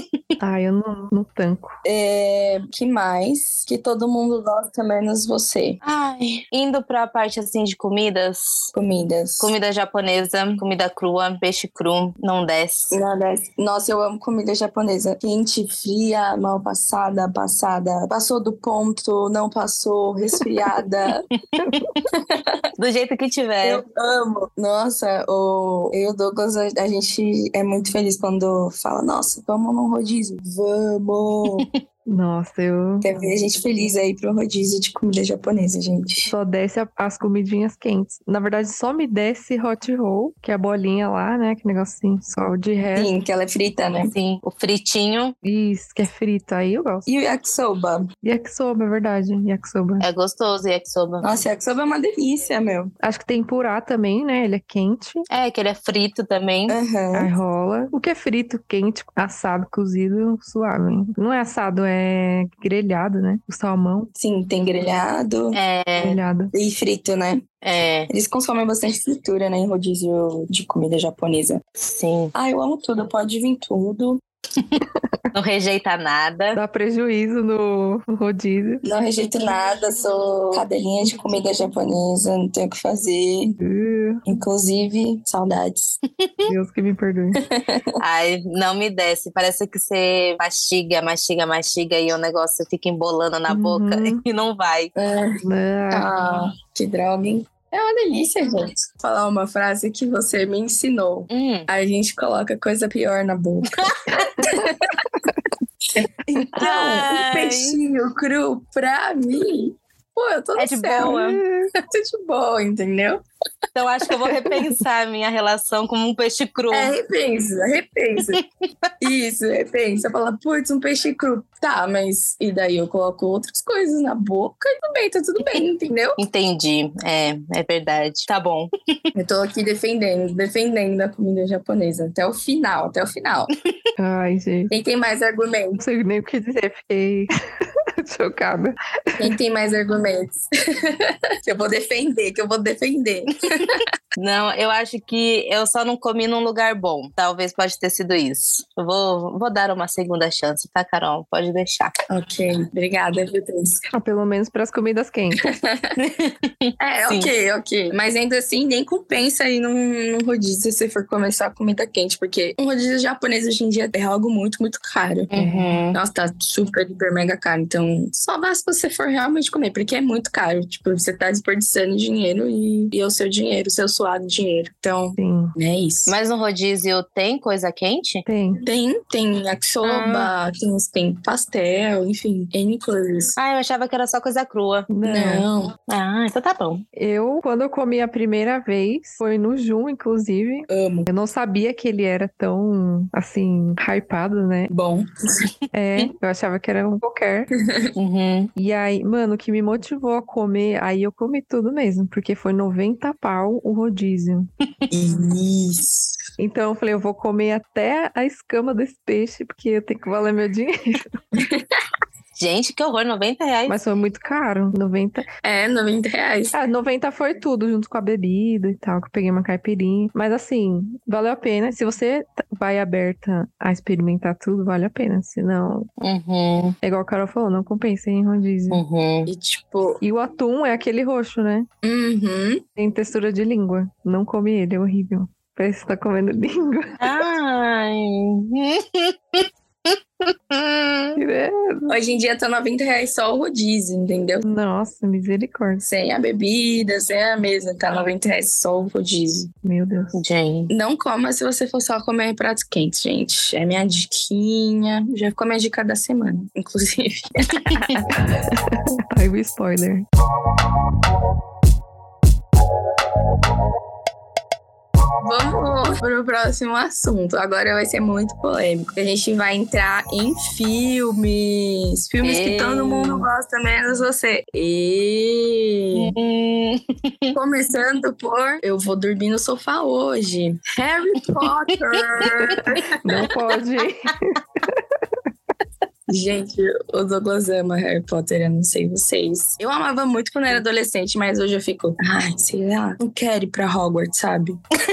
Ah, eu não, não tanco. É, que mais? Que todo mundo gosta, menos você. Ai, Indo pra parte assim de comidas. comidas. Comida japonesa, comida crua, peixe cru, não desce. Nada. Nossa, eu amo comida japonesa. Quente, fria, mal passada, passada. Passou do ponto, não passou, resfriada. Do jeito que tiver. eu amo. Nossa, o... eu e o Douglas, a, a gente é muito feliz quando fala, nossa, vamos num rodízio. Vamos! Nossa, eu Quer ver a gente feliz aí pro rodízio de comida japonesa, gente. só desce a- as comidinhas quentes. Na verdade, só me desce hot roll, que é a bolinha lá, né? Que negocinho, só o de resto. Sim, que ela é frita, né? Sim. assim, O fritinho Isso, que é frito, aí eu gosto. E o yakisoba? Yakisoba, é verdade, yakisoba. é gostoso, yakisoba. Nossa, yakisoba é uma delícia, meu. Acho que tempurá também, né? Ele é quente, É, que ele é frito também. Aham. aí rola. O que é frito, quente, assado, cozido, suave. Não é assado, é grelhado, né? O salmão, Sim, tem grelhado É, grelhado. e frito, né? é, Eles consomem bastante fritura, né? Em rodízio de comida japonesa. sim. Ah, eu amo tudo, pode vir tudo. Não rejeita nada. Dá prejuízo no no rodízio. Não rejeito nada, sou cadelinha de comida japonesa, não tenho o que fazer. Uh, Inclusive, saudades. Deus que me perdoe. Ai, não me desce. Parece que você mastiga, mastiga, mastiga e o negócio fica embolando na boca Uhum. e não vai. Ah, Ah, ah, que droga, hein? É uma delícia, gente. Falar uma frase que você me ensinou. Hum. A gente coloca coisa pior na boca. Então, Ai. um peixinho cru pra mim. Pô, eu tô no É de céu. boa. Tô de boa, entendeu? Então acho que eu vou repensar a minha relação com um peixe cru. É, repensa, repensa. Isso, repensa. Fala, putz, um peixe cru. Tá, mas e daí eu coloco outras coisas na boca e tudo bem, tá tudo bem, entendeu? Entendi. É, é verdade. Tá bom. Eu tô aqui defendendo, defendendo a comida japonesa até o final, até o final. Ai, gente. Quem tem mais argumentos? Não sei nem o que dizer, fiquei chocada. Quem tem mais argumentos? que eu vou defender, que eu vou defender. Não, eu acho que eu só não comi num lugar bom. Talvez pode ter sido isso. Eu vou, vou dar uma segunda chance, tá, Carol? Pode deixar. Ok, obrigada, Beatriz. Ah, pelo menos para as comidas quentes. É, Sim. ok, ok. Mas ainda assim, nem compensa ir num, num rodízio se for começar a comida quente, porque um rodízio japonês hoje em dia é algo muito, muito caro. Uhum. Nossa, tá super, hiper, mega caro. Então, só vá se você for realmente comer, porque é muito caro. Tipo, você tá desperdiçando dinheiro e, e é o seu dinheiro, o seu suado dinheiro. Então, Sim, é isso. Mas no rodízio tem coisa quente? tem. Tem, tem yakisoba, tem, tem pastel, enfim, N coisas. Ah, eu achava que era só coisa crua. Não. Não. Ah, então tá bom. Eu, quando eu comi a primeira vez, foi no Jun, inclusive. Amo. Eu não sabia que ele era tão, assim, hypado, né? Bom. É, eu achava que era um qualquer. Uhum. E aí, mano, o que me motivou a comer, aí eu comi tudo mesmo, porque foi 90 pau o rodízio. Isso. Então eu falei, eu vou comer até a escama desse peixe, porque eu tenho que valer meu dinheiro. Gente, que horror, 90 reais. Mas foi muito caro, 90. É, 90 reais. Ah, 90 foi tudo, junto com a bebida e tal, que eu peguei uma caipirinha. Mas assim, valeu a pena. Se você t- vai aberta a experimentar tudo, vale a pena. Senão, Uhum. é igual a Carol falou, não compensa em rodízio. Uhum. E tipo, E o atum é aquele roxo, né? uhum. Tem textura de língua. Não come ele, é horrível. Parece que tá comendo língua. Ai. né? Hoje em dia tá 90 reais só o rodízio, entendeu? Nossa, misericórdia. Sem a bebida, sem a mesa, tá 90 reais só o rodízio. Meu Deus. Gente. Não coma se você for só comer pratos quentes, gente. É minha diquinha. Já ficou minha dica da semana, inclusive. Tá aí o spoiler. Vamos pro próximo assunto. Agora vai ser muito polêmico. A gente vai entrar em filmes. Filmes que Ei. todo mundo gosta, menos você. E Hum. começando por Eu vou dormir no sofá hoje. Harry Potter. Não pode. gente, o Douglas ama Harry Potter, eu não sei vocês. Eu amava muito quando era adolescente, mas hoje eu fico, ai, sei lá, não quero ir pra Hogwarts, sabe?